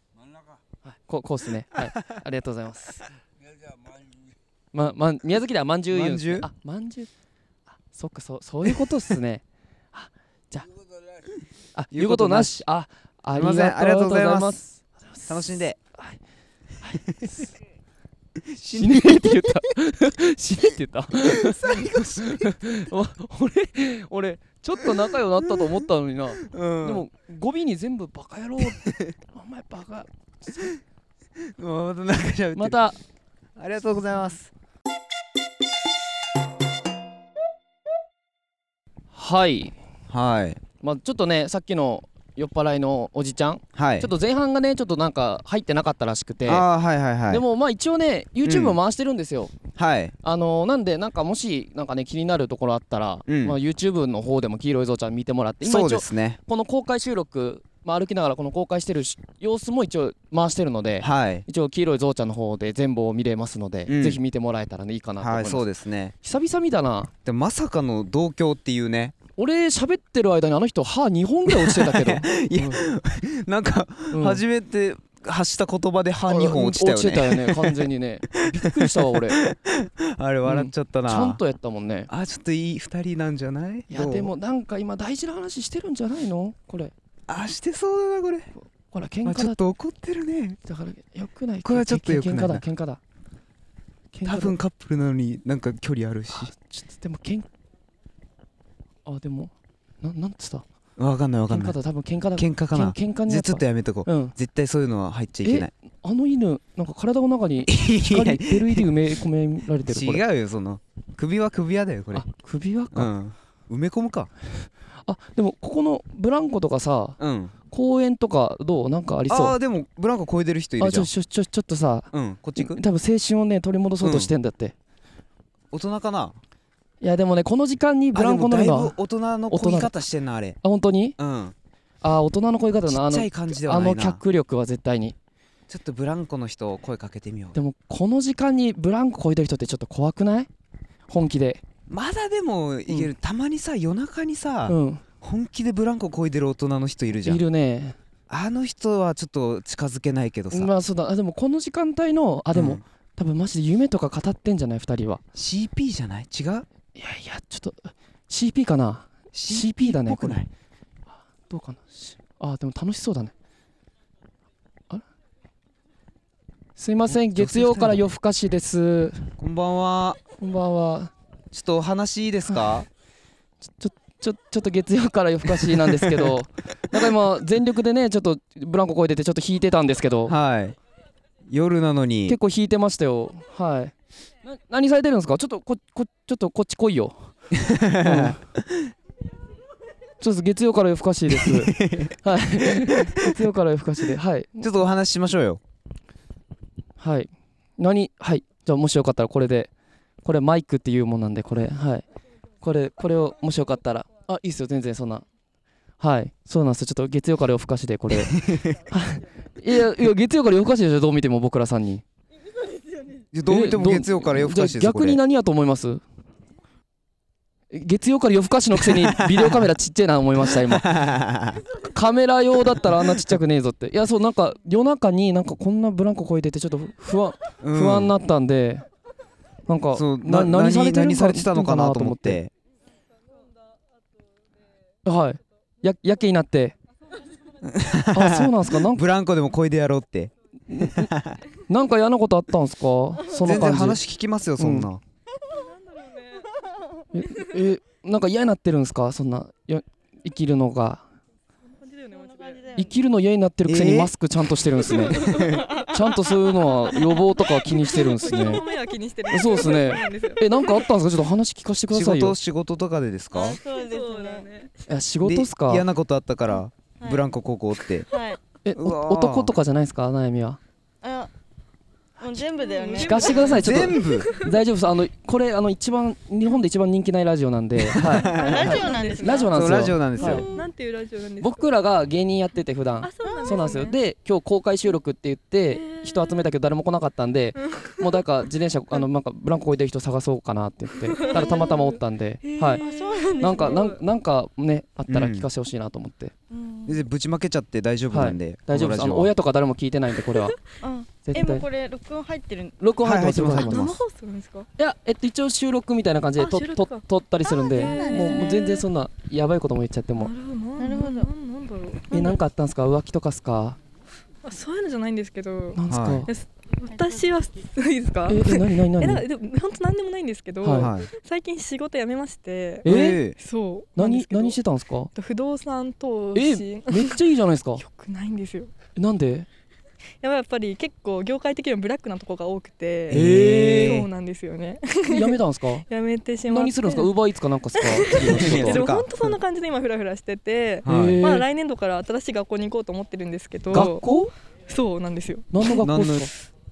真ん中はいここうっすねはいありがとうございます宮沢真ん中まま宮崎ではまんじゅう言うんです、ね、まあまんじゅうあそっかそそういうことっすね ということであ言うことなしあありがすいませんありがととううごござざいいますます楽しんで 死ねって言った。死ねって言った。 わ俺、俺、ちょっと仲良くなったと思ったのにな。でうんも、語尾に全部バカ 野郎。お前バカ。うんまたなんか喋ってるまた、ありがとうございますはい。はいまあ、ちょっとね、さっきの酔っ払いのおじちゃん、はいちょっと前半がね、ちょっとなんか入ってなかったらしくて。ああーはいはいはいでもまあ一応ね YouTube を回してるんですよ、はいあのなんでなんかもしなんかね気になるところあったら、うんまあ、YouTube の方でも黄色いぞうちゃん見てもらって今そう一で応すねこの公開収録、まあ、歩きながらこの公開してるし様子も一応回してるので、はい一応黄色いゾウちゃんの方で全部を見れますので、うんぜひ見てもらえたらねいいかなと思いはまいす、そうですね久々見たなでもまさかの同郷っていうね 俺喋ってる間にあの人歯2本ぐらい落ちてたけ どいやなんかうん初めて発した言葉で歯2本落ちたよ落ちてたねよね完全にねびっくりしたわ 俺ち あれ笑っちゃったなゃんとやったもんねあちょっといい2人なんじゃないいやどうでもなんか今大事な話してるんじゃないのこれあしてそうだなこれほら喧あ嘩ちょだっと怒ってるねだからよくないこれはちょっと良くないな喧嘩だ喧嘩だ喧嘩だ多分カップルなのになんか距離あるしあちょっとでもけんあでもななんつったわかんないわか喧んな嘩いだ多分喧嘩だ喧嘩かなけん喧嘩にじゃなあっちたょっとやめとこううん絶対そういうのは入っちゃいけないあの犬なんか体の 中にいや光 LED 埋め込められてるこれ違うよその首は首輪だよこれあ首輪うか、ん埋め込むかあでもここのブランコとかさうん公園とかどうなんかありそうああでもブランコ超えてる人いるあじちゃょんちょちょちょっとさうんこっち行く多分青春をね取り戻そうとしてんだって、大人かないやでもねこの時間にブランコ乗あるでのもだいはあぶ大人の大人漕だぎ方してんなあれ本当にうんあ大人の声方ちなあっちゃのい感じであはないのな脚力は絶対にちょっとブランコの人を声かけてみようでもこの時間にブランコこいでる人ってちょっと怖くない本気でまだでもいける、たまにさ夜中にさ、うん本気でブランコこいでる大人の人いるじゃいんるねあの人はちょっと近づけないけどさ、まあそうだあでもこの時間帯のあでも、うん多分マジで夢とか語ってんじゃない2人は CP じゃない違ういやいやちょっと CP かな C CP だっねぽくこれないどうかなしあでも楽しそうだねあれすいませんお女性月曜から夜更かしですこんばんはこんばんはちょっとお話いいですかちょちょっと月曜から夜更かしなんです けどなんか今全力でねちょっとブランコ声出てちょっと引いてたんですけどはい夜なのに結構引いてましたよはいな何されてるんですかちょっとここちょっとこっち来いよ、 うんちょっと月曜から夜更かしですはい月曜から夜更かしではいちょっとお話ししましょうよはい何はいじゃあもしよかったらこれでこれマイクっていうもんなんでこれはいこれこれをもしよかったらあいいっすよ全然そんなはいそうなんですよちょっと月曜から夜更かしでこれ はいいやいや月曜から夜更かしでしょどう見ても僕らさんにいやどう見ても月曜から夜更かしですじゃあよこ逆れに何やと思いますえ月曜から夜更かしのくせにビデオカメラちっちゃいな思いました今カメラ用だったらあんなちっちゃくねえぞっていやそうなんか夜中になんかこんなブランコ超えててちょっと不安 うん不安になったんで、なんかそうなな何されてる何されてたのかなと思ってはいややけになって あそうなんすかなんかブランコでもこいでやろうってなんか嫌なことあったんすかそんな全然感じ話聞きますよそんな、えなんか嫌になってるんすかそんなや生きるのが生きるの嫌になってるくせえにーマスクちゃんとしてるんすね、 ちゃんとそういうのは予防とか気にしてるんす人ね の目は気にしてる。そうっすねなんですよ。えなんかあったんすかちょっと話聞かせてくだ仕さいよ事仕事とかでですかそうですそうだね。ね。いや仕事っすかで嫌なことあったから、はいブランコ高校ってはい。えうわおー男とかじゃないですか悩みはあ、もう全部だよね聞。かせてくださいちょっと全部 大丈夫ですあのこれあの一番日本で一番人気ないラジオなんで、はあラジオなんですい、か。ラジオなんそうですよラジオなんですよ、はいなんていうラジオなんですか。僕らが芸人やってて普段あ、そうなんですね。そうなんですよで今日公開収録って言ってへー人集めたけど誰も来なかったん でもうなんか自転車あのなんかブランコ置いてる人探そうかなって言ってたらたまたまおったんで、へーはい、あ、そうなんですね。なんかなんなんかねあったらうん聞かせてほしいなと思って、うんでぶちまけちゃって大丈夫なんで、大丈夫ですあこののラ親とか誰も聞いてないんでこれはあえ、絶も対うこれ録音入ってる。録音入ってます、はい入って録ます音入ってます生放送なんですか。いや、えっと、一応収録みたいな感じであと収録とか撮ったりするんであそうなんですもうねもう全然そんなやばいことも言っちゃってもなるほど。なるほなどんなんだろう。えなんかあったんすか浮気とかっすかあ、そういうのじゃないんですけど。なんすか、はい私はいいですか。ええなになになえ、なんかにでも本当なんでもないんですけど、はジオははい最近仕事辞めまして、ええそう。なんで何すけど何してたんすかえっと不動産投え資よめっちゃいいじゃない ですかくないんですよ。なんでやっぱやっぱり結構業界的にもブラックなとこが多くて、えーそうなんですよね。 やめたんすか辞めてしまって。何するんすかウーバーイーツかなんかっすか次の仕いいややそ事でもれか本当そんな感じで今フラフラしてて、 はいえーまあ来年度から新しい学校に行こうと思ってるんですけど、学校そうなんですよ。何の学校っ何のす